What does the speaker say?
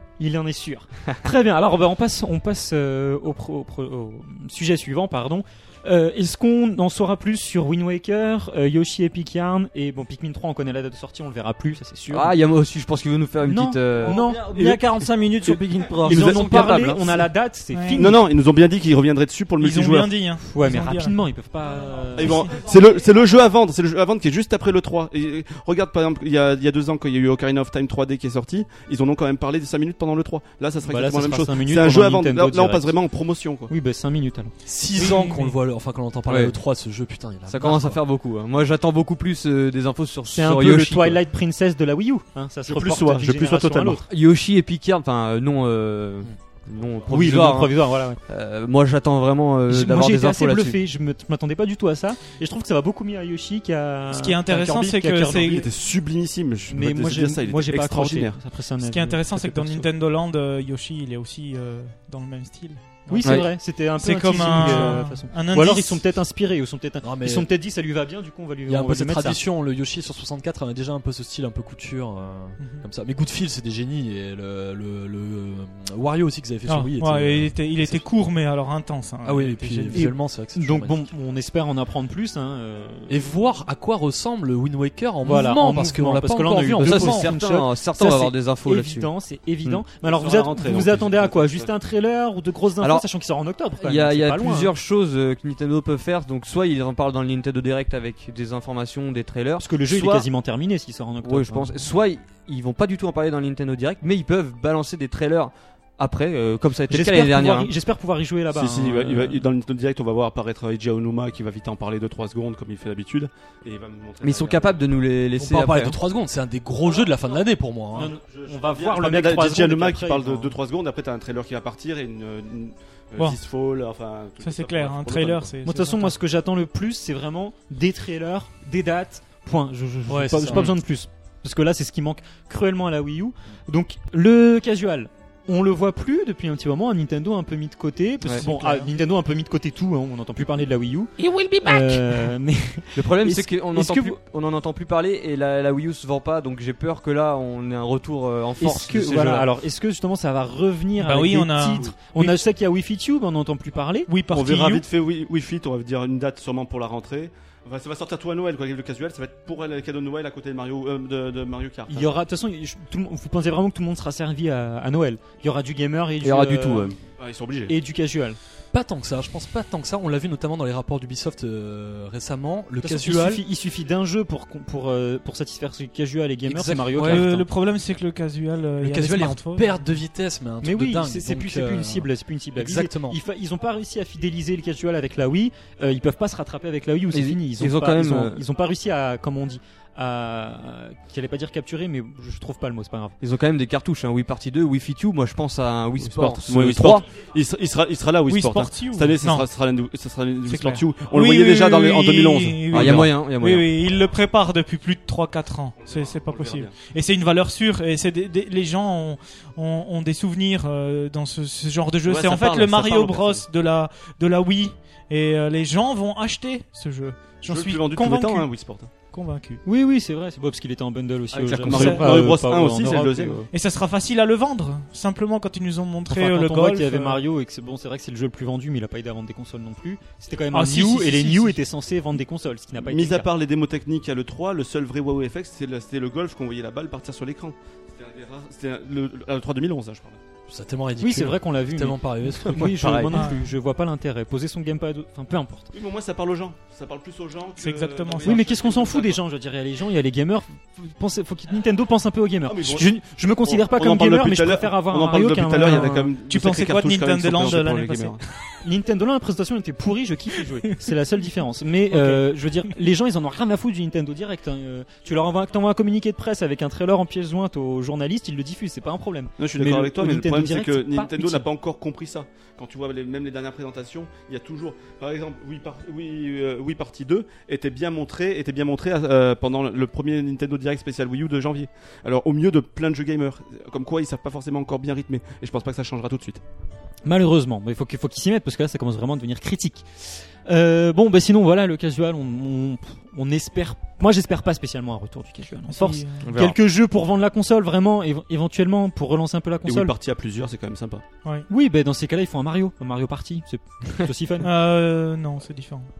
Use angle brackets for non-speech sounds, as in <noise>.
il en est sûr. <laughs> Très bien. Alors bah, on passe on passe euh, au, pro- au pro- au sujet suivant, pardon. Euh, Est-ce qu'on en saura plus sur Wind Waker, euh, Yoshi Epic Yarn et bon Pikmin 3 on connaît la date de sortie, on le verra plus, ça c'est sûr. Ah, il y a moi aussi, je pense qu'il veut nous faire une Non. petite. euh, Non. Il y a 45 minutes sur Big In Pro. Ils, Ils en en ont sont parlé, capables, hein. on a la date, c'est Ouais. fini. Non, non, ils nous ont bien dit qu'ils reviendraient dessus pour le Ils ont multijoueur. bien dit, hein. Ouais, mais Ils ont dit, rapidement, ils peuvent pas. Et bon, Ah, c'est le, c'est le jeu à vendre, c'est le jeu à vendre qui est juste après le 3. Et, et regarde par exemple, il y a, il y a deux ans quand il y a eu Ocarina of Time 3D qui est sorti, ils en ont quand même parlé de 5 minutes pendant le 3. Là, ça sera Bah là, exactement ça la sera même cinq minutes chose. C'est un jeu à pendant vendre. Là, Nintendo là, on passe Direct. vraiment en promotion quoi. Oui, bah 5 minutes alors. 6 Oui, ans oui, qu'on oui. le voit, le- enfin qu'on l'entend parler Ouais. le 3 ce jeu, putain, il a Ça marre, commence à quoi. faire beaucoup. hein. Moi, j'attends beaucoup plus euh, des infos sur, C'est un sur peu Yoshi. le Twilight Princess de la Wii U. Hein, ça se Je plus reporte sois, d'une je plus sois génération à totalement. l'autre. Hmm. quoi. Yoshi et Picard, enfin, euh, non. euh, non Oui, le nom provisoire, hein. provisoire, voilà. ouais. Euh, moi, j'attends vraiment euh, J'ai- Moi d'avoir j'ai des été infos assez là-dessus. bluffé, je me- je m'attendais pas du tout à ça. Et je trouve que ça va beaucoup mieux à Yoshi qu'à. Ce qui est qu'à intéressant, Kirby, c'est qu'à que Kirby. c'est- Il était sublimissime. Je Mais peux moi te j'ai dire ça, il moi était j'ai pas accroché. extraordinaire. Après, c'est un Ce avis qui est intéressant, c'est que dans perso. Nintendo Land, euh, Yoshi, il est aussi euh, dans le même style. euh, Oui, c'est Ouais. vrai. C'était un peu C'est comme teasing, euh, un, de façon. un Ou alors ils indice. sont peut-être inspirés, ou sont peut-être Non, mais ils sont peut-être dit ça lui va bien, du coup on va lui. il y a un on peu va lui cette mettre ça. tradition, le Yoshi sur 64 avait déjà un peu ce style un peu couture euh, Mhm. comme ça. Mais Goodfield c'est des génies et le, le, le, euh, Wario aussi qu'ils avaient fait Ah, sur Wii. était, ouais, il euh, était, il était court, mais alors intense. hein. Ah oui, Il et était puis génial. visuellement c'est vrai que c'est Donc toujours bon, on espère en apprendre plus. Hein, euh, magnifique. et voir à quoi ressemble le Wind Waker en Voilà, mouvement en parce mouvement, qu'on l'a parce pas que là, encore on a vu eu en deux Ça, mouvement. c'est mouvement. certain. Screenshot. hein, Certains Ça, vont avoir c'est des infos là-dessus. évident, c'est évident. Mais On alors, vous, saura att- rentrer, vous donc, attendez à c'est- quoi Juste un trailer ou de grosses infos, Alors, sachant qu'il sort en octobre quand Il même. y a, c'est il y a pas loin, plusieurs hein. choses euh, que Nintendo peut faire. Donc, soit ils en parlent dans le Nintendo Direct avec des informations, des trailers. Parce que le jeu il Soit- est quasiment terminé s'il sort en octobre. Oui, je pense. hein. Soit ils, ils vont pas du tout en parler dans le Nintendo Direct, mais ils peuvent balancer des trailers après, euh, comme ça a été le cas J'espère l'année pouvoir, dernière. hein. y- j'espère pouvoir y jouer là-bas. Si, si, hein. il va- il va- dans le Nintendo direct, on va voir apparaître Eiji Onuma qui va vite en parler 2-3 secondes comme il fait d'habitude. Et il va nous montrer Mais ils sont capables de nous les On laisser peut en parler après. hein. de 3 secondes, c'est un des gros jeux de la fin de l'année pour moi. Non, hein. non, on va voir Je le parle mec de- trois DJ secondes Aloma et qui puis parle après, de il- 2-3 secondes, après t'as un trailer qui va partir et une, une, euh, Bon. This Fall, enfin. tout Ça, c'est pour- clair. pour Un le trailer, fun, quoi. c'est. Moi, de toute façon, moi, ce que j'attends le plus, c'est vraiment des trailers, des dates, point. Je, je, je- Ouais, j'ai c'est pas, ça. j'ai pas besoin de plus. Parce que là, c'est ce qui manque cruellement à la Wii U. Donc, le casual. on le voit plus depuis un petit moment. Nintendo un peu mis de côté. Parce que Ouais. bon, C'est clair. ah, Nintendo un peu mis de côté tout. hein, on n'entend plus parler de la Wii U. He will be Euh, mais Le problème, Est-ce- c'est qu'on est-ce n'entend que plus- vous- on en entend plus parler et la, la Wii U se vend pas, donc j'ai peur que là, on ait un retour euh, en force. est-ce que de ces voilà jeux-là. Alors, est-ce que justement ça va revenir Bah avec oui, des on a- titres On oui. a je sais qu'il y a Wi-Fi Tube, on n'entend plus parler. Oui, On parti. verra vite fait Wi- Wii Fit, on va dire une date sûrement pour la rentrée. Enfin, ça va sortir tout à Noël, quoi. Le casual, ça va être pour le cadeau de Noël à côté de Mario, euh, de, de Mario Kart. Il y aura de toute façon, je- tout le monde- vous pensez vraiment que tout le monde sera servi à, à Noël Il y aura du gamer et il y aura du euh, tout. ouais. Ah, ils sont obligés. et du casual. Pas tant que ça, je pense pas tant que ça. On l'a vu notamment dans les rapports d'Ubisoft euh, récemment. Le De toute façon, casual. Il suffit, il suffit d'un jeu pour qu'on- pour euh, pour satisfaire ce casual et gamer, Exact. c'est Mario Ouais, Kart. le, hein. le problème, c'est que le casual, euh, il Le y a casual les est en smartphones. perte de vitesse, mais un Mais truc de oui, dingue. c'est c'est Donc, plus, c'est euh, plus une cible, c'est plus une cible. à viser. Exactement. Ils, fa- ils ont pas réussi à fidéliser le casual avec la Wii. euh, ils peuvent pas se rattraper avec la Wii ou c'est Ils- fini. Ils ont, ils ont pas- quand même, ils ont, euh, ils ont pas réussi à, comme on dit, à, j'allais pas dire capturer, mais je trouve pas le mot, c'est pas grave. Ils ont quand même des cartouches. Hein. Wii Party 2, Wii Fit You. Moi, je pense à un Wii Wii Sports. Sports. Ouais, Euh, Wii Wii Sports. 3. Il, sera- il sera, il sera là, Wii, Oui, Sport. hein. sporti ou- Cette année, ça Non. sera, ça sera la, ça sera la Wii C'est Sport clair. U. On le Oui, voyait oui, déjà dans les- en oui, 2011. oui, oui, Ah, Il y a moyen. il y a Oui, moyen. oui, il le prépare depuis plus de 3-4 ans. On C'est verra, c'est pas on le verra possible. bien. Et c'est une valeur sûre. Et c'est des- des- les gens ont, ont, ont des souvenirs euh, dans ce, ce genre de jeu. Ouais, c'est ça en fait parle, le ça Mario parle aux Bros personnes. de la de la Wii. Et euh, les gens vont acheter ce jeu. J'en Le suis plus vendu de tous les convaincu. temps, hein, Wii Sport. convaincu. Oui, oui, c'est vrai, c'est beau parce qu'il était en bundle aussi. Avec au la Japon. console. Mario- Mario euh, Bros pas 1 en aussi, c'est le Europe, deuxième. euh, Et ça sera facile à le vendre. Simplement quand ils nous ont montré Enfin, euh, quand le on voit golf. qu'il y avait euh, Mario et que c'est bon, c'est vrai que c'est le jeu le plus vendu, mais il a pas aidé à vendre des consoles non plus. C'était quand même Ah, un si, new si, si, et les si, new si. étaient censés vendre des consoles, ce qui n'a pas été. Mis le à cas. part les démos techniques à l'E3, le seul vrai wow effect, c'était le, c'était le golf qu'on voyait la balle partir sur l'écran. C'était un des rares- C'était un- le, le- à l'E3 2011, là, hein, je parle. C'est euh, tellement ridicule. Oui, c'est vrai qu'on l'a vu. C'est mais- <laughs> tellement pas arrivé ce <laughs> truc. Oui, je, Pareil. moi non Ah. plus, je vois pas l'intérêt. Poser son gamepad, enfin peu importe. Oui, mais au moins, ça parle aux gens. Ça parle plus aux gens. que- C'est exactement Non, ça. Oui, mais je- qu'est-ce qu'on s'en fout des gens Je dirais, il y a les gens, il y a les gamers. Faut- Pensez, faut que Nintendo pense un peu aux gamers. Ah, mais bon, je, je me considère pas On en comme parle gamer, depuis mais je tout à l'heure. préfère avoir On un en parle Mario depuis qu'un. tout à l'heure, il y avait quand même. Tu de sacrées pensais quoi de cartouches quand même qui sont Nintendo présentées Land pour l'année les gamers. Nintendo, là, la présentation était pourrie, je kiffe y jouer. C'est la seule différence. Mais euh, je veux dire, les gens, ils en ont rien à foutre du Nintendo Direct. hein. Euh, Tu leur envoies, t'envoies un communiqué de presse avec un trailer en pièce jointe aux journalistes, ils le diffusent, c'est pas un problème. Non, je suis Mais d'accord le- avec toi, le mais le Nintendo problème c'est Direct, que c'est pas Nintendo utile. n'a pas encore compris ça. Quand tu vois les- même les dernières présentations, il y a toujours, par exemple, Wii, Par- Wii, euh, Wii Party 2 était bien montré, était bien montré euh, pendant le premier Nintendo Direct spécial Wii U de janvier. Alors au milieu de plein de jeux gamers, comme quoi ils savent pas forcément encore bien rythmer. Et je pense pas que ça changera tout de suite. Malheureusement, mais il faut qu'il faut qu'ils s'y mettent parce que là ça commence vraiment à devenir critique. Euh, bon, bah sinon voilà le casual, on, on, on espère. Moi j'espère pas spécialement un retour du casual. En si, force, euh, On verra. quelques jeux pour vendre la console vraiment, éve- éventuellement pour relancer un peu la Et Wii console. Party à plusieurs, c'est quand même sympa. Oui, bah dans ces cas-là ils font un Mario, un Mario Party, c'est c'est aussi <laughs> fun. euh, non, c'est différent.